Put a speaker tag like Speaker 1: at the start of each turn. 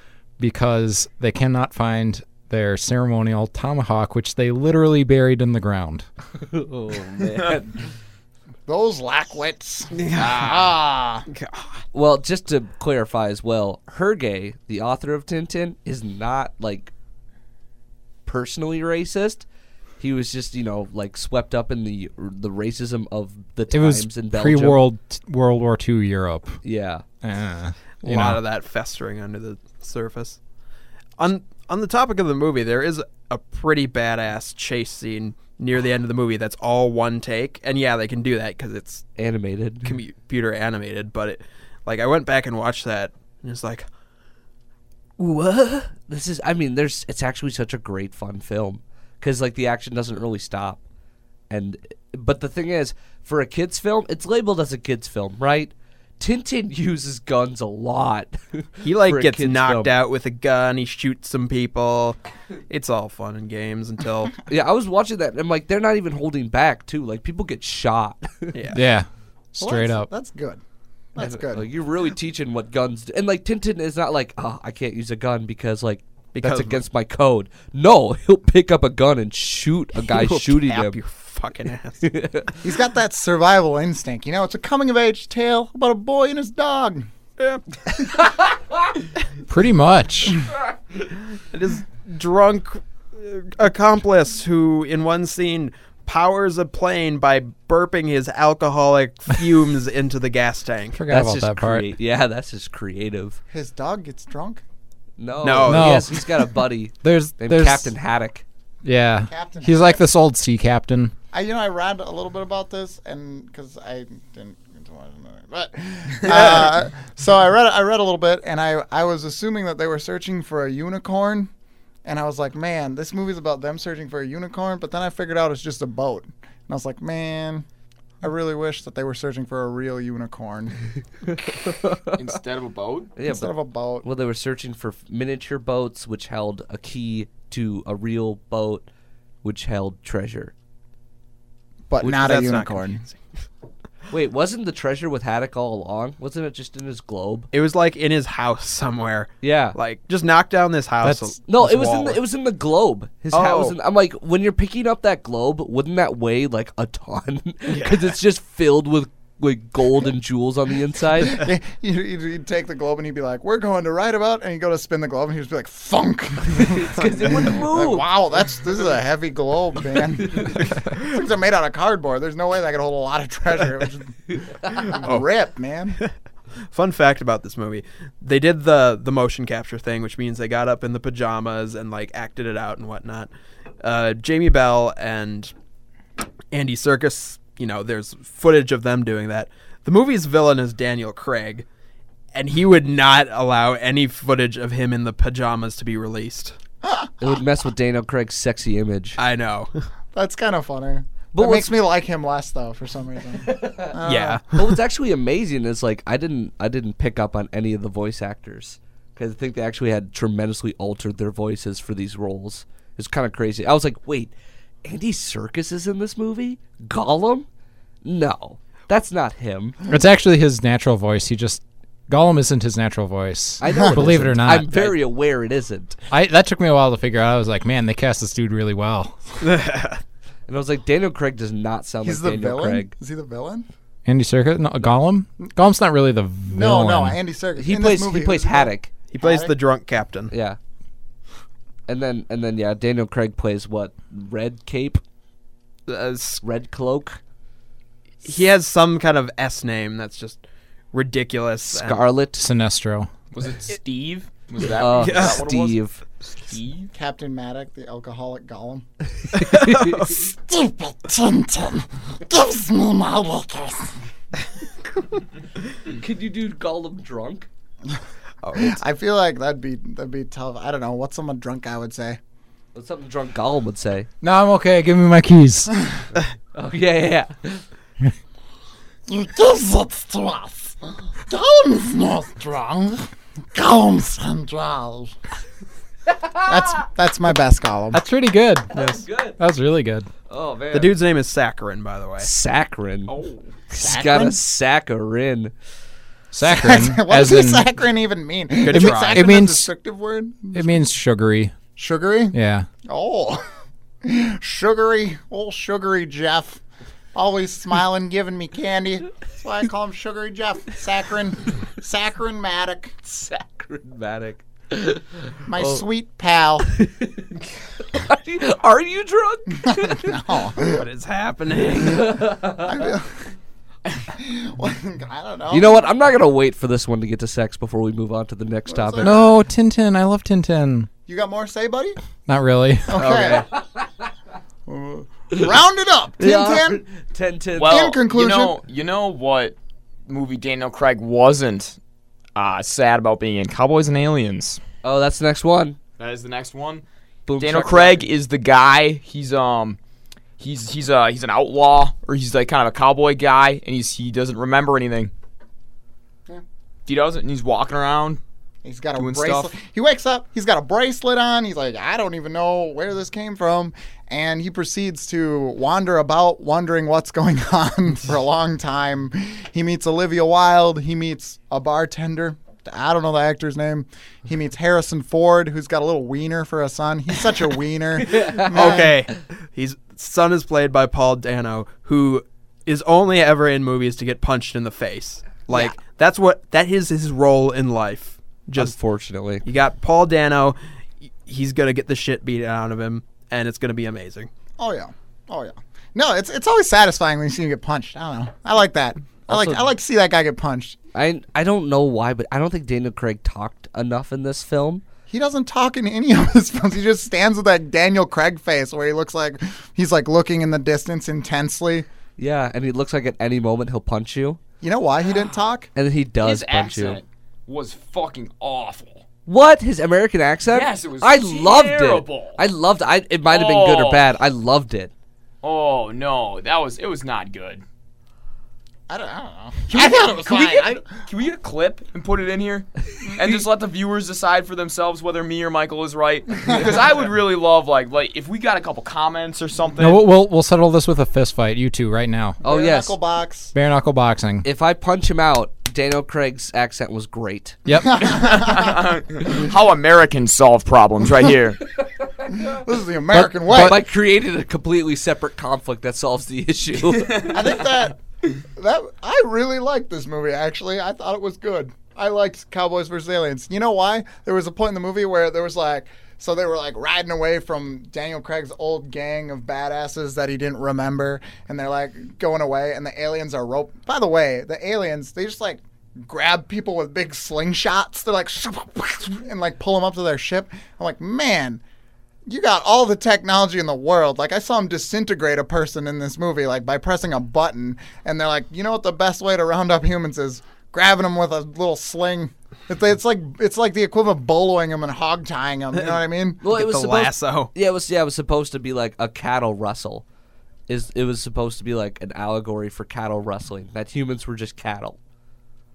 Speaker 1: because they cannot find their ceremonial tomahawk, which they literally buried in the ground.
Speaker 2: Oh man.
Speaker 3: Those lackwits. ah.
Speaker 2: Well, just to clarify as well, Hergé, the author of Tintin, is not like personally racist. He was just, you know, like swept up in the the racism of the
Speaker 1: It
Speaker 2: times
Speaker 1: was
Speaker 2: in Belgium.
Speaker 1: pre World World War II Europe.
Speaker 2: Yeah.
Speaker 1: Eh,
Speaker 4: a
Speaker 1: you
Speaker 4: lot
Speaker 1: know.
Speaker 4: of that festering under the surface. On on the topic of the movie, there is a pretty badass chase scene near the end of the movie that's all one take, and yeah, they can do that because it's
Speaker 2: Animated.
Speaker 4: computer animated. But it, like, I went back and watched that, and it's like,
Speaker 2: What? This is. I mean, there's. It's actually such a great fun film because like the action doesn't really stop, and but the thing is, for a kids film, it's labeled as a kids film, right? Tintin uses guns a lot.
Speaker 4: He
Speaker 2: for
Speaker 4: like
Speaker 2: a
Speaker 4: gets
Speaker 2: kid's
Speaker 4: knocked
Speaker 2: film.
Speaker 4: out with a gun. He shoots some people. It's all fun and games until
Speaker 2: Yeah, I was watching that. And I'm like, they're not even holding back too. Like people get shot.
Speaker 4: yeah.
Speaker 1: Yeah,
Speaker 3: Well,
Speaker 1: straight
Speaker 3: that's-
Speaker 1: up.
Speaker 3: That's good. That's good.
Speaker 2: like you're really teaching what guns do. And like Tintin is not like, oh, I can't use a gun because like.
Speaker 4: Because-
Speaker 2: That's against my code. No, he'll pick up a gun and shoot a guy
Speaker 4: He'll
Speaker 2: shooting
Speaker 4: tap
Speaker 2: him.
Speaker 4: your fucking ass.
Speaker 3: He's got that survival instinct. You know, it's a coming of age tale about a boy and his dog.
Speaker 4: yeah.
Speaker 1: Pretty much.
Speaker 4: It is drunk uh, accomplice who, in one scene, powers a plane by burping his alcoholic fumes into the gas tank.
Speaker 1: Forgot
Speaker 2: That's
Speaker 1: about
Speaker 2: just
Speaker 1: that part.
Speaker 2: crea- yeah, that's just creative.
Speaker 3: His dog gets drunk.
Speaker 2: No,
Speaker 4: No.
Speaker 2: He
Speaker 1: No.
Speaker 2: has, he's got a buddy
Speaker 1: There's
Speaker 2: named
Speaker 1: there's
Speaker 2: Captain Haddock.
Speaker 1: Yeah,
Speaker 3: Captain
Speaker 1: he's like this old sea captain.
Speaker 3: I, you know, I read a little bit about this, and because I didn't, but uh, so I read, I read a little bit, and I, I was assuming that they were searching for a unicorn, and I was like, man, this movie's about them searching for a unicorn, but then I figured out it's just a boat, and I was like, man, I really wish that they were searching for a real unicorn
Speaker 5: Instead of a boat?
Speaker 2: Yeah,
Speaker 3: instead of a boat.
Speaker 2: well, they were searching for f- miniature boats, which held a key to a real boat, which held treasure.
Speaker 3: but not a
Speaker 4: That's
Speaker 3: unicorn.
Speaker 4: confusing.
Speaker 2: Wait, wasn't the treasure with Haddock all along? Wasn't it just in his globe?
Speaker 4: It was like in his house somewhere.
Speaker 2: Yeah.
Speaker 4: Like just knock down this house.
Speaker 1: That's-
Speaker 2: no,
Speaker 4: this
Speaker 2: it was in
Speaker 4: wall.
Speaker 2: the, it was in the globe. His hat was
Speaker 4: Oh.
Speaker 2: in. I'm like, when you're picking up that globe, wouldn't that weigh like a ton? Because it's just filled with like gold and jewels on the inside.
Speaker 3: you, you'd, you'd take the globe and he'd be like, "We're going to write about," and you go to spin the globe and he'd just be like, "Funk." Because
Speaker 2: it wouldn't move.
Speaker 3: wow, that's this is a heavy globe, man. Things are made out of cardboard. There's no way that could hold a lot of treasure. It would just rip, man.
Speaker 4: Fun fact about this movie: they did the the motion capture thing, which means they got up in the pajamas and like acted it out and whatnot. Uh, Jamie Bell and Andy Circus, you know, there's footage of them doing that. The movie's villain is Daniel Craig, and he would not allow any footage of him in the pajamas to be released.
Speaker 2: it would mess with Daniel Craig's sexy image.
Speaker 4: I know.
Speaker 3: That's kind of funny.
Speaker 2: But
Speaker 3: But that
Speaker 2: what's-
Speaker 3: makes me like him less though for some reason.
Speaker 4: yeah.
Speaker 2: but what's actually amazing is like I didn't I didn't pick up on any of the voice actors because I think they actually had tremendously altered their voices for these roles. It's kind of crazy. I was like, wait, Andy Circus is in this movie? Gollum? No, that's not him.
Speaker 1: It's actually his natural voice. He just Gollum isn't his natural voice.
Speaker 2: I know.
Speaker 1: Believe it
Speaker 2: isn't.
Speaker 1: or not,
Speaker 2: I'm very aware it isn't.
Speaker 1: I that took me a while to figure out. I was like, man, they cast this dude really well.
Speaker 2: And I was like, Daniel Craig does not sound
Speaker 3: He's the
Speaker 2: like Daniel
Speaker 3: villain.
Speaker 2: Craig.
Speaker 3: Is he the villain?
Speaker 1: Andy Serkis, no, Gollum. Gollum's not really the
Speaker 3: No,
Speaker 1: villain.
Speaker 3: no, Andy Serkis.
Speaker 2: He
Speaker 3: In this
Speaker 2: plays
Speaker 3: movie,
Speaker 2: he plays
Speaker 3: who's the-
Speaker 2: Haddock.
Speaker 4: He plays the drunk captain.
Speaker 2: Yeah. And then and then yeah, Daniel Craig plays what? Red cape,
Speaker 4: Uh, s-
Speaker 2: red cloak.
Speaker 4: he has some kind of S name that's just ridiculous. and-
Speaker 2: Scarlet
Speaker 1: Sinestro.
Speaker 5: Was it Steve? Was that,
Speaker 2: Uh,
Speaker 5: was that what it was?
Speaker 2: Steve.
Speaker 5: Steve?
Speaker 3: Captain Maddock, the alcoholic golem.
Speaker 2: That's
Speaker 3: Stupid Tintin gives me my liquors.
Speaker 2: Could you do Gollum drunk?
Speaker 3: I feel like that'd be that'd be tough. I don't know what's someone drunk guy would say.
Speaker 2: That's something drunk Gollum would say.
Speaker 1: No, I'm okay. Give me my keys.
Speaker 2: Oh yeah, yeah, yeah.
Speaker 3: You gives it to us. Gollum's not drunk. Gollum's can drive. that's that's my best Gollum.
Speaker 1: That's pretty good.
Speaker 2: Good.
Speaker 1: That was really good.
Speaker 2: Oh man.
Speaker 4: the dude's name is Saccharin, by the way.
Speaker 2: Saccharin. Oh. He's got a saccharin.
Speaker 1: Saccharin,
Speaker 3: What
Speaker 1: as
Speaker 3: does
Speaker 1: in,
Speaker 3: saccharin even mean?
Speaker 4: Good
Speaker 3: Is
Speaker 4: try.
Speaker 3: saccharin
Speaker 1: It
Speaker 3: a
Speaker 1: means-
Speaker 3: descriptive word.
Speaker 1: it means sugary.
Speaker 3: Sugary.
Speaker 1: Yeah.
Speaker 3: Oh, sugary. Old sugary Jeff. always smiling, giving me candy. That's why I call him Sugary Jeff. Saccharin, saccharin matic,
Speaker 2: Sacromatic.
Speaker 3: my
Speaker 1: Oh.
Speaker 3: sweet pal.
Speaker 2: Are you, are you drunk?
Speaker 3: no,
Speaker 4: What is happening?
Speaker 3: I, feel- Well, I don't know.
Speaker 2: you know what? I'm not gonna wait for this one to get to sex before we move on to the next topic.
Speaker 1: No, Tintin. I love Tintin.
Speaker 3: You got more to say, buddy?
Speaker 1: Not really.
Speaker 3: Okay. Round it up. Tin Tin.
Speaker 2: Ten ten.
Speaker 5: Well,
Speaker 3: conclusion-
Speaker 5: you know, you know what movie Daniel Craig wasn't uh, sad about being in? Cowboys and Aliens.
Speaker 2: oh, that's the next one.
Speaker 5: That is the next one.
Speaker 2: Boom,
Speaker 5: Daniel
Speaker 2: shakalaka.
Speaker 5: Craig is the guy. He's um, he's he's uh he's an outlaw or he's like kind of a cowboy guy, and he's he doesn't remember anything.
Speaker 3: Yeah.
Speaker 5: He doesn't. And he's walking around.
Speaker 3: He's got a
Speaker 5: Doing
Speaker 3: bracelet.
Speaker 5: stuff.
Speaker 3: He wakes up. He's got a bracelet on. He's like, I don't even know where this came from. And he proceeds to wander about, wondering what's going on for a long time. He meets Olivia Wilde. He meets a bartender. I don't know the actor's name. He meets Harrison Ford, who's got a little wiener for a son. He's such a wiener. Man.
Speaker 4: okay. His son is played by Paul Dano, who is only ever in movies to get punched in the face. Like that's what that is his role in life.
Speaker 2: Um,
Speaker 4: Just
Speaker 2: Unfortunately,
Speaker 4: you got Paul Dano. y- He's gonna get the shit beat out of him, and it's gonna be amazing.
Speaker 3: Oh yeah. Oh yeah. No, it's it's always satisfying when you see him get punched. I don't know. I like that. I like
Speaker 2: Also-
Speaker 3: I like to see that guy get punched.
Speaker 2: I I don't know why, but I don't think Daniel Craig talked enough in this film.
Speaker 3: He doesn't talk in any of his films. He just stands with that Daniel Craig face where he looks like he's like looking in the distance intensely.
Speaker 2: Yeah, and he looks like at any moment he'll punch you,
Speaker 3: You know why he didn't talk?
Speaker 2: and then he does
Speaker 5: His
Speaker 2: punch you.
Speaker 5: accent was fucking awful.
Speaker 2: What his American accent?
Speaker 5: Yes, it was
Speaker 2: I loved it.
Speaker 5: terrible.
Speaker 2: I loved. I it might have been good or
Speaker 5: Oh.
Speaker 2: bad. I loved it.
Speaker 5: Oh no, that was it was not good.
Speaker 3: I don't, I don't know. I thought it was
Speaker 5: Can
Speaker 3: fine.
Speaker 5: we, get,
Speaker 3: I-
Speaker 5: can we get a clip and put it in here, and just let the viewers decide for themselves whether me or Michael is right? Because I would really love like like if we got a couple comments or something.
Speaker 1: No, we'll, we'll we'll settle this with a fist fight. You two, right now.
Speaker 2: Oh
Speaker 3: Bare
Speaker 2: yes.
Speaker 3: knuckle box.
Speaker 1: Bare knuckle boxing.
Speaker 2: If I punch him out, Daniel Craig's accent was great.
Speaker 1: Yep.
Speaker 5: How Americans solve problems, right here.
Speaker 3: This is the American way.
Speaker 2: But I created a completely separate conflict that solves the issue.
Speaker 3: I think that that I really liked this movie. Actually, I thought it was good. I liked Cowboys vs Aliens. You know why? There was a point in the movie where there was like, so they were like riding away from Daniel Craig's old gang of badasses that he didn't remember, and they're like going away, and the aliens are rope. By the way, the aliens they just like grab people with big slingshots. They're like and like pull them up to their ship. I'm like, man, you got all the technology in the world. Like I saw him disintegrate a person in this movie, like by pressing a button, and they're like, you know what the best way to round up humans is grabbing them with a little sling. It's, it's like it's like the equivalent of boloing them and hog tying them. You know what I mean?
Speaker 2: well,
Speaker 4: Get
Speaker 2: it was
Speaker 4: the
Speaker 2: supposed,
Speaker 4: lasso.
Speaker 2: Yeah, it was. Yeah, it was supposed to be like a cattle rustle. Is it was supposed to be like an allegory for cattle rustling that humans were just cattle.